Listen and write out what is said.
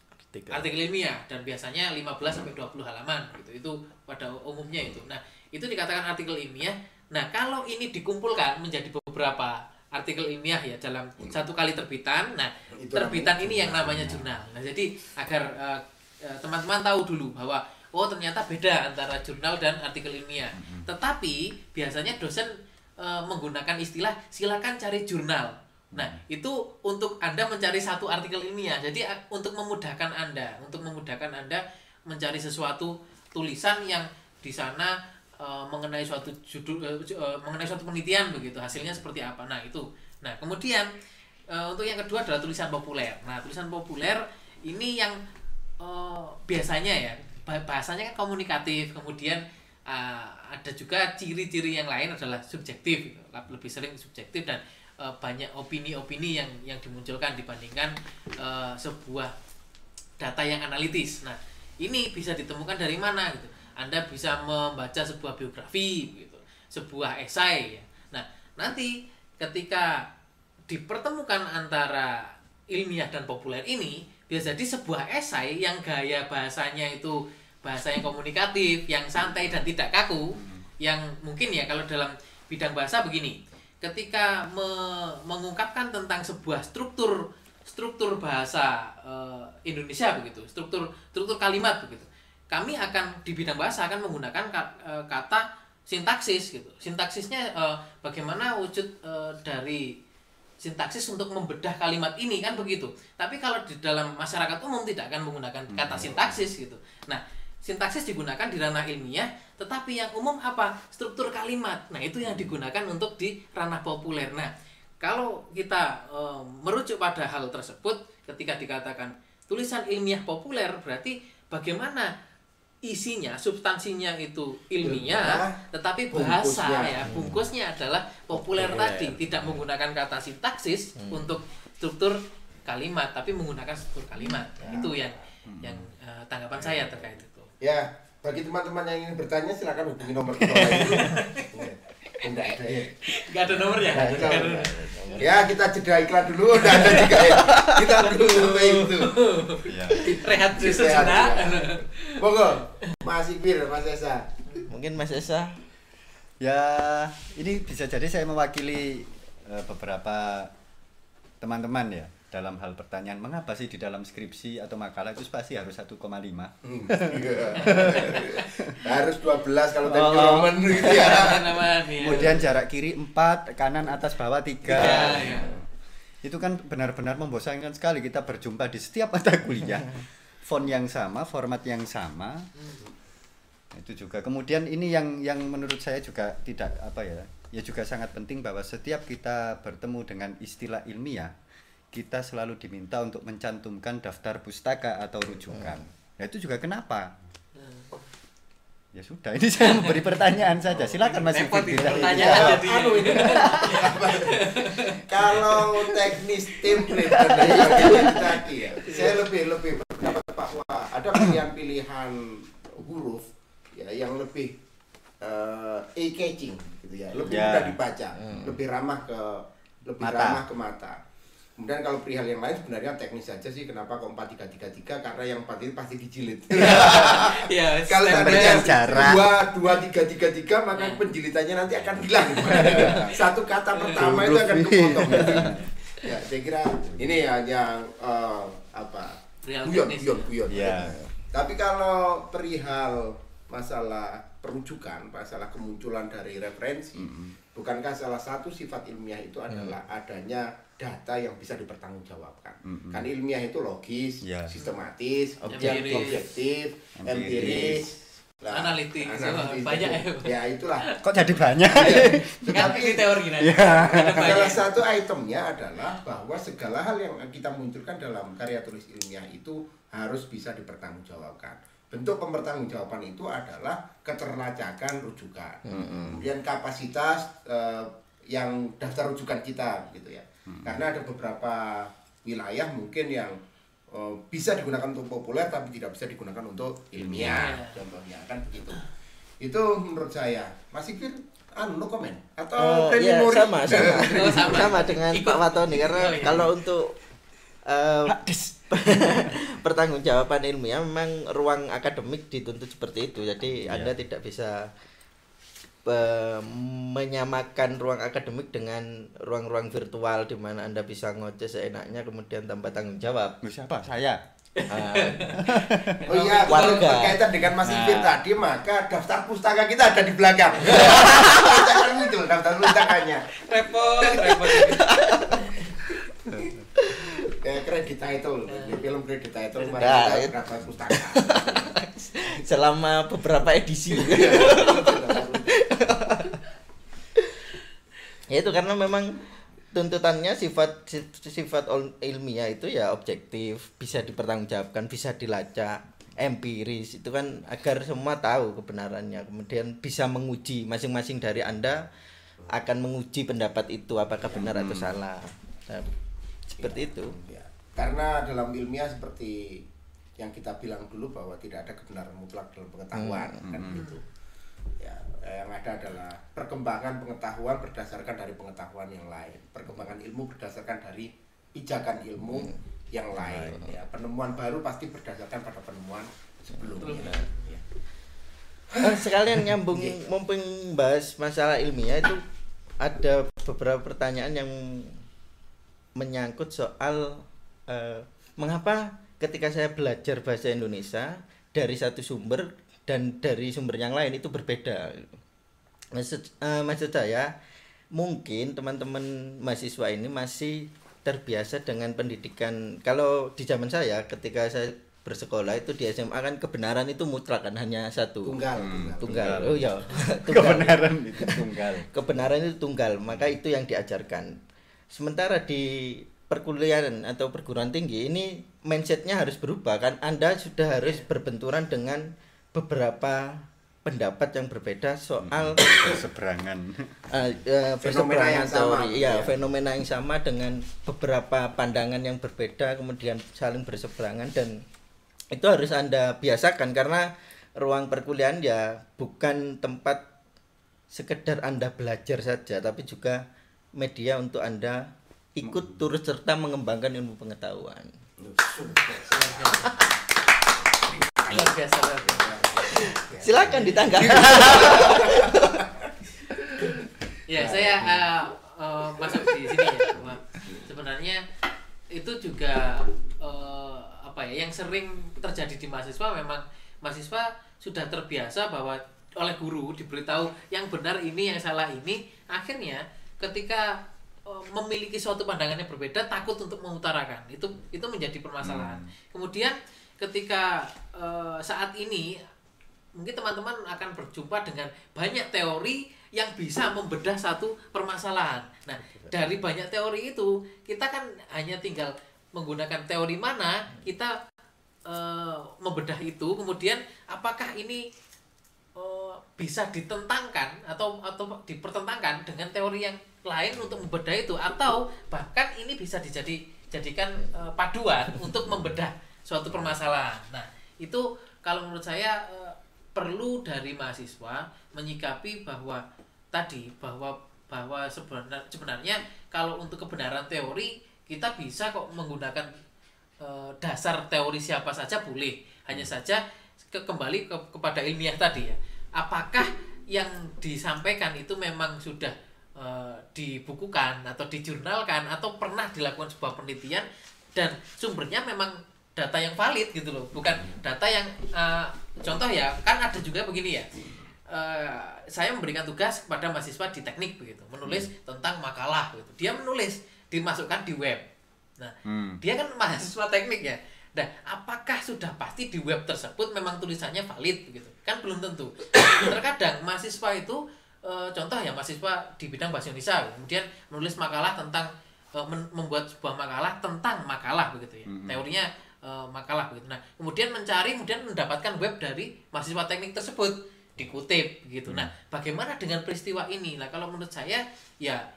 Artikel. artikel ilmiah dan biasanya 15 sampai 20 halaman gitu. Itu pada umumnya itu. Nah, itu dikatakan artikel ilmiah. Nah, kalau ini dikumpulkan menjadi beberapa artikel ilmiah ya dalam satu kali terbitan. Nah, Itu terbitan ini yang namanya jurnal. Nah, jadi agar uh, uh, teman-teman tahu dulu bahwa oh ternyata beda antara jurnal dan artikel ilmiah. Tetapi biasanya dosen uh, menggunakan istilah silakan cari jurnal. Nah, itu untuk Anda mencari satu artikel ilmiah. Jadi untuk memudahkan Anda, untuk memudahkan Anda mencari sesuatu tulisan yang di sana uh, mengenai suatu judul ju- uh, mengenai suatu penelitian begitu. Hasilnya seperti apa. Nah, itu. Nah, kemudian uh, untuk yang kedua adalah tulisan populer. Nah, tulisan populer ini yang uh, biasanya ya bahasanya kan komunikatif, kemudian uh, ada juga ciri-ciri yang lain adalah subjektif, gitu. lebih sering subjektif dan uh, banyak opini-opini yang yang dimunculkan dibandingkan uh, sebuah data yang analitis. Nah, ini bisa ditemukan dari mana gitu. Anda bisa membaca sebuah biografi gitu, sebuah esai ya. Nah, nanti ketika dipertemukan antara ilmiah dan populer ini bisa jadi sebuah esai yang gaya bahasanya itu bahasa yang komunikatif, yang santai dan tidak kaku, yang mungkin ya kalau dalam bidang bahasa begini, ketika me- mengungkapkan tentang sebuah struktur struktur bahasa eh, Indonesia begitu, struktur struktur kalimat begitu, kami akan di bidang bahasa akan menggunakan ka- eh, kata sintaksis gitu. Sintaksisnya eh, bagaimana wujud eh, dari sintaksis untuk membedah kalimat ini kan begitu. Tapi kalau di dalam masyarakat umum tidak akan menggunakan kata sintaksis gitu. Nah, sintaksis digunakan di ranah ilmiah, tetapi yang umum apa? Struktur kalimat. Nah, itu yang digunakan untuk di ranah populer. Nah, kalau kita eh, merujuk pada hal tersebut ketika dikatakan tulisan ilmiah populer berarti bagaimana isinya, substansinya itu ilmiah, tetapi bahasa bungkusnya. ya bungkusnya adalah populer, Populer. tadi, tidak menggunakan kata sintaksis untuk struktur kalimat, tapi menggunakan struktur kalimat. Itu yang yang eh, tanggapan saya terkait itu. Ya, bagi teman-teman yang ingin bertanya silakan hubungi nomor ini. Tidak ada ya. Ada nomornya. Nggak ada Nggak ada nomor. nomor. Ya, kita jeda iklan dulu. Tidak ada juga ya. Kita belum sampai itu. Iya. Rehat sejenak. Monggo, Mas Ibir, Mas Esa. Mungkin Mas Esa Ya, ini bisa jadi saya mewakili eh, beberapa teman-teman ya dalam hal pertanyaan mengapa sih di dalam skripsi atau makalah itu pasti harus 1,5 Hmm, iya. Harus 12 kalau tadi Oh. Roman gitu ya. Teman-teman, ya. kemudian jarak kiri 4 kanan atas bawah 3 Tiga, ya. itu kan benar-benar membosankan sekali kita berjumpa di setiap mata kuliah font yang sama format yang sama itu juga kemudian ini yang yang menurut saya juga tidak apa ya ya juga sangat penting bahwa setiap kita bertemu dengan istilah ilmiah kita selalu diminta untuk mencantumkan daftar pustaka atau rujukan. Nah itu juga kenapa? Ya sudah, ini saya memberi pertanyaan saja. Silakan Mas pertanyaan tidak- jadi. anu ini. Kalau teknis sebagainya tadi ya saya lebih lebih berpendapat bahwa ada pilihan-pilihan huruf ya yang lebih eh eye catching gitu ya. Lebih Ya. mudah dibaca lebih ramah ke lebih Mata. ramah ke mata kemudian kalau perihal yang lain sebenarnya teknis saja sih kenapa kok 4333 karena yang empat ini pasti dijilid. Ya kalau seandainya jarak. dua dua tiga tiga tiga maka penjilitannya nanti akan hilang. Satu kata pertama itu akan kepotong. Ya saya kira ini hanya eh, apa? Real guyon teknis. guyon guyon. Ya. tapi kalau perihal masalah perujukan masalah kemunculan dari referensi bukankah salah satu sifat ilmiah itu adalah adanya data yang bisa dipertanggungjawabkan kan ilmiah itu logis Ya. sistematis Empiris. objek- objektif Empiris. lah, Analitis. analitis Banyak itu. ya. ya itulah Kok jadi banyak? kan ini teori nanti Iya. Salah satu itemnya adalah bahwa segala hal yang kita munculkan dalam karya tulis ilmiah itu harus bisa dipertanggungjawabkan bentuk pempertanggungjawaban itu adalah keterlacakan rujukan kemudian kapasitas eh, yang daftar rujukan kita gitu ya karena ada beberapa wilayah mungkin yang eh, bisa digunakan untuk populer tapi tidak bisa digunakan untuk ilmiah contohnya kan begitu itu menurut saya masih Fir anu no comment atau Oh, preliminary? sama, sama. Oh, sama. sama dengan Ikut. Pak Watoni karena Oh, iya. kalau untuk eh, pertanggungjawaban ilmiah memang ruang akademik dituntut seperti itu. Jadi Iya. Anda tidak bisa eh, menyamakan ruang akademik dengan ruang-ruang virtual di mana Anda bisa ngoceh seenaknya kemudian tanpa tanggung jawab. Siapa? Saya. Ah, Oh iya, kalau berkaitan dengan Mas Nah. Ifir tadi, maka daftar pustaka kita ada di belakang. Kita akan muncul daftar pustakanya. repot repot Kayak kredit title, di film kredit title Nah, kita itu. daftar pustaka. selama beberapa edisi. Ya itu karena memang tuntutannya sifat si- sifat ilmiah itu ya objektif bisa dipertanggungjawabkan bisa dilacak empiris itu kan agar semua tahu kebenarannya. Kemudian bisa menguji masing-masing dari anda akan menguji pendapat itu apakah benar atau salah. Nah, seperti itu. Ya, Karena dalam ilmiah seperti yang kita bilang dulu bahwa tidak ada kebenaran mutlak dalam pengetahuan kan gitu. Ya, yang ada adalah perkembangan pengetahuan berdasarkan dari pengetahuan yang lain. Perkembangan ilmu berdasarkan dari pijakan ilmu yang lain. Ya, penemuan baru pasti berdasarkan pada penemuan sebelumnya. Ya. Eh, sekalian nyambung mumpung bahas masalah ilmiah itu ada beberapa pertanyaan yang menyangkut soal eh, mengapa ketika saya belajar bahasa Indonesia dari satu sumber dan dari sumber yang lain itu berbeda. Maksud, eh, maksud saya mungkin teman-teman mahasiswa ini masih terbiasa dengan pendidikan. Kalau di zaman saya ketika saya bersekolah itu di SMA kan kebenaran itu mutlak kan hanya satu. Tunggal, Hmm, tunggal. tunggal. Oh ya tunggal. Kebenaran itu tunggal. kebenaran itu tunggal maka itu yang diajarkan. Sementara di perkuliahan atau perguruan tinggi ini mindsetnya harus berubah kan. Anda sudah harus berbenturan dengan beberapa pendapat yang berbeda soal Berseberangan. eh, eh, Fenomena yang sama, teori. Ya ya. fenomena yang sama dengan beberapa pandangan yang berbeda kemudian saling berseberangan dan itu harus anda biasakan karena ruang perkuliahan ya bukan tempat sekedar anda belajar saja tapi juga media untuk anda ikut turut serta mengembangkan ilmu pengetahuan luar biasa luar biasa. silakan ditanggapi. Ya saya eh, eh, masuk di sini ya sebenarnya itu juga eh, apa ya yang sering terjadi di mahasiswa memang mahasiswa sudah terbiasa bahwa oleh guru diberitahu yang benar ini yang salah ini. Akhirnya ketika memiliki suatu pandangan yang berbeda takut untuk mengutarakan. Itu itu menjadi permasalahan. Kemudian ketika eh, saat ini mungkin teman-teman akan berjumpa dengan banyak teori yang bisa membedah satu permasalahan. Nah, dari banyak teori itu kita kan hanya tinggal menggunakan teori mana kita eh, membedah itu, kemudian apakah ini eh, bisa ditentangkan atau atau dipertentangkan dengan teori yang lain untuk membedah itu? Atau bahkan ini bisa dijadi jadikan paduan untuk membedah suatu permasalahan. Nah, itu kalau menurut saya eh, perlu dari mahasiswa menyikapi bahwa tadi bahwa bahwa sebenarnya, sebenarnya kalau untuk kebenaran teori kita bisa kok menggunakan eh, dasar teori siapa saja boleh. Hanya saja ke, kembali ke, kepada ilmiah tadi ya. Apakah yang disampaikan itu memang sudah eh, dibukukan atau dijurnalkan atau pernah dilakukan sebuah penelitian dan sumbernya memang data yang valid gitu loh. Bukan data yang eh, contoh ya kan ada juga begini ya. Eh, saya memberikan tugas kepada mahasiswa di teknik begitu menulis tentang makalah gitu dia menulis dimasukkan di web. Nah Hmm. dia kan mahasiswa teknik ya. Nah apakah sudah pasti di web tersebut memang tulisannya valid begitu? Kan belum tentu. Terkadang mahasiswa itu eh, contoh ya mahasiswa di bidang bahasa Indonesia kemudian menulis makalah tentang men- membuat sebuah makalah tentang makalah begitu ya. Mhm. teorinya eh, makalah begitu. Nah kemudian mencari kemudian mendapatkan web dari mahasiswa teknik tersebut dikutip gitu nah bagaimana dengan peristiwa ini? Nah kalau menurut saya ya